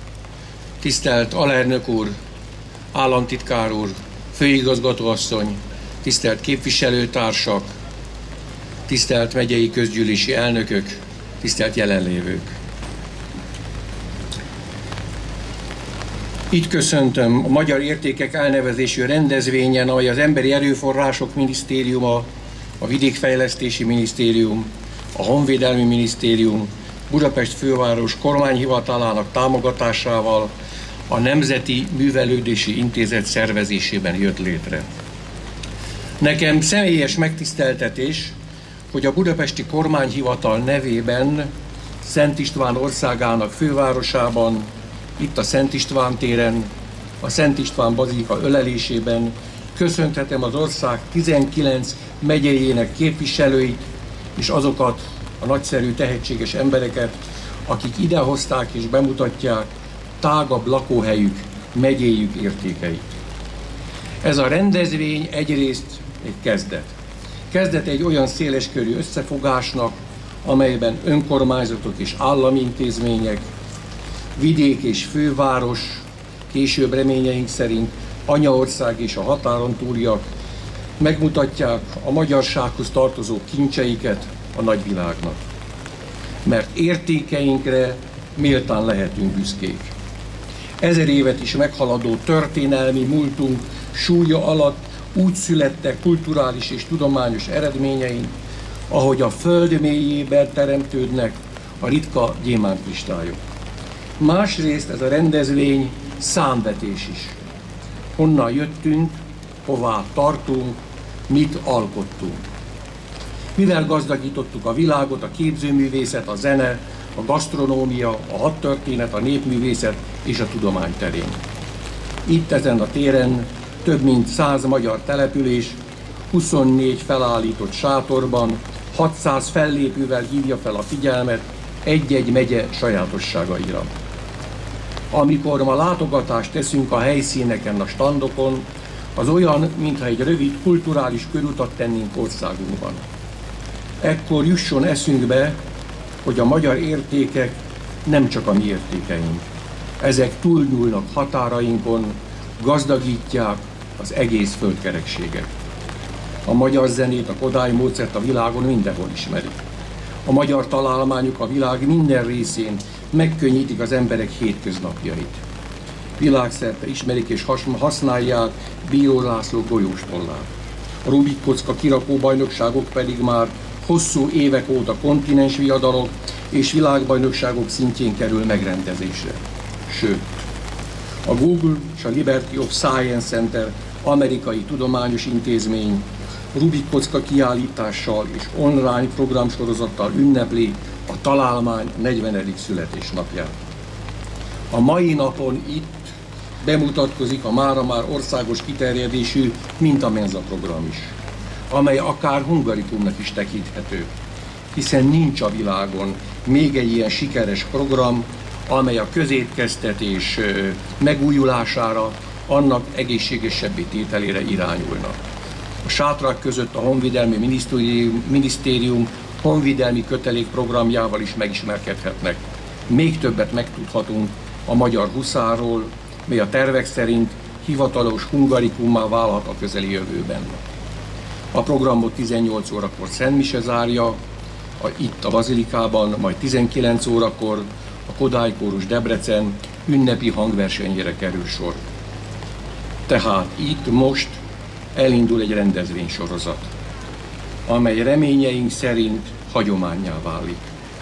Tisztelt alelnök úr, államtitkár úr, főigazgatóasszony, tisztelt képviselőtársak, tisztelt megyei közgyűlési elnökök, tisztelt jelenlévők! Így köszöntöm a Magyar Értékek elnevezésű rendezvényen, amely az Emberi Erőforrások Minisztériuma, a Vidékfejlesztési Minisztérium, a Honvédelmi Minisztérium, Budapest főváros kormányhivatalának támogatásával a Nemzeti Művelődési Intézet szervezésében jött létre. Nekem személyes megtiszteltetés, hogy a budapesti kormányhivatal nevében Szent István országának fővárosában, itt a Szent István téren, a Szent István bazilika ölelésében köszönhetem az ország 19 megyejének képviselőit és azokat a nagyszerű, tehetséges embereket, akik idehozták és bemutatják tágabb lakóhelyük, megyéjük értékeit. Ez a rendezvény egyrészt egy kezdet. Kezdet egy olyan széleskörű összefogásnak, amelyben önkormányzatok és állami intézmények, vidék és főváros, később reményeink szerint anyaország és a határon túliak megmutatják a magyarsághoz tartozó kincseiket a nagyvilágnak. Mert értékeinkre méltán lehetünk büszkék. Ezer évet is meghaladó történelmi múltunk súlya alatt úgy születtek kulturális és tudományos eredményeink, ahogy a föld mélyében teremtődnek a ritka gyémánkristályok. Másrészt ez a rendezvény számvetés is. Honnan jöttünk, hová tartunk, mit alkottunk. Mivel gazdagítottuk a világot, a képzőművészet, a zene, a gasztronómia, a hadtörténet, a népművészet és a tudomány terén. Itt ezen a téren több mint 100 magyar település, 24 felállított sátorban, 600 fellépővel hívja fel a figyelmet egy-egy megye sajátosságaira. Amikor ma látogatást teszünk a helyszíneken, a standokon, az olyan, mintha egy rövid kulturális körutat tennénk országunkban. Ekkor jusson eszünkbe, hogy a magyar értékek nem csak a mi értékeink. Ezek túlnyúlnak határainkon, gazdagítják az egész földkerekséget. A magyar zenét, a Kodály módszert a világon mindenhol ismerik. A magyar találmányok a világ minden részén megkönnyítik az emberek hétköznapjait. Világszerte ismerik és használják Bíró László golyóstollát. A Rubik kocka kirakó bajnokságok pedig már hosszú évek óta kontinens viadalok és világbajnokságok szintjén kerül megrendezésre. Sőt, a Google és a Liberty of Science Center amerikai tudományos intézmény Rubik kocka kiállítással és online programsorozattal ünnepli a találmány 40. születésnapját. A mai napon itt bemutatkozik a mára már országos kiterjedésű Mintamenza program is, amely akár hungarikumnak is tekinthető, hiszen nincs a világon még egy ilyen sikeres program, amely a közétkeztetés megújulására, annak egészségesebbé tételére irányulna. A sátrak között a Honvédelmi Minisztérium, Minisztérium honvédelmi kötelék is megismerkedhetnek. Még többet megtudhatunk a magyar huszáról, mely a tervek szerint hivatalos hungarikummá válhat a közeli jövőben. A programot 18 órakor Szent Mise zárja, a, itt a Bazilikában, majd 19 órakor a Kodály Kórus Debrecen ünnepi hangversenyére kerül sor. Tehát itt most elindul egy rendezvénysorozat, amely reményeink szerint hagyományá válik.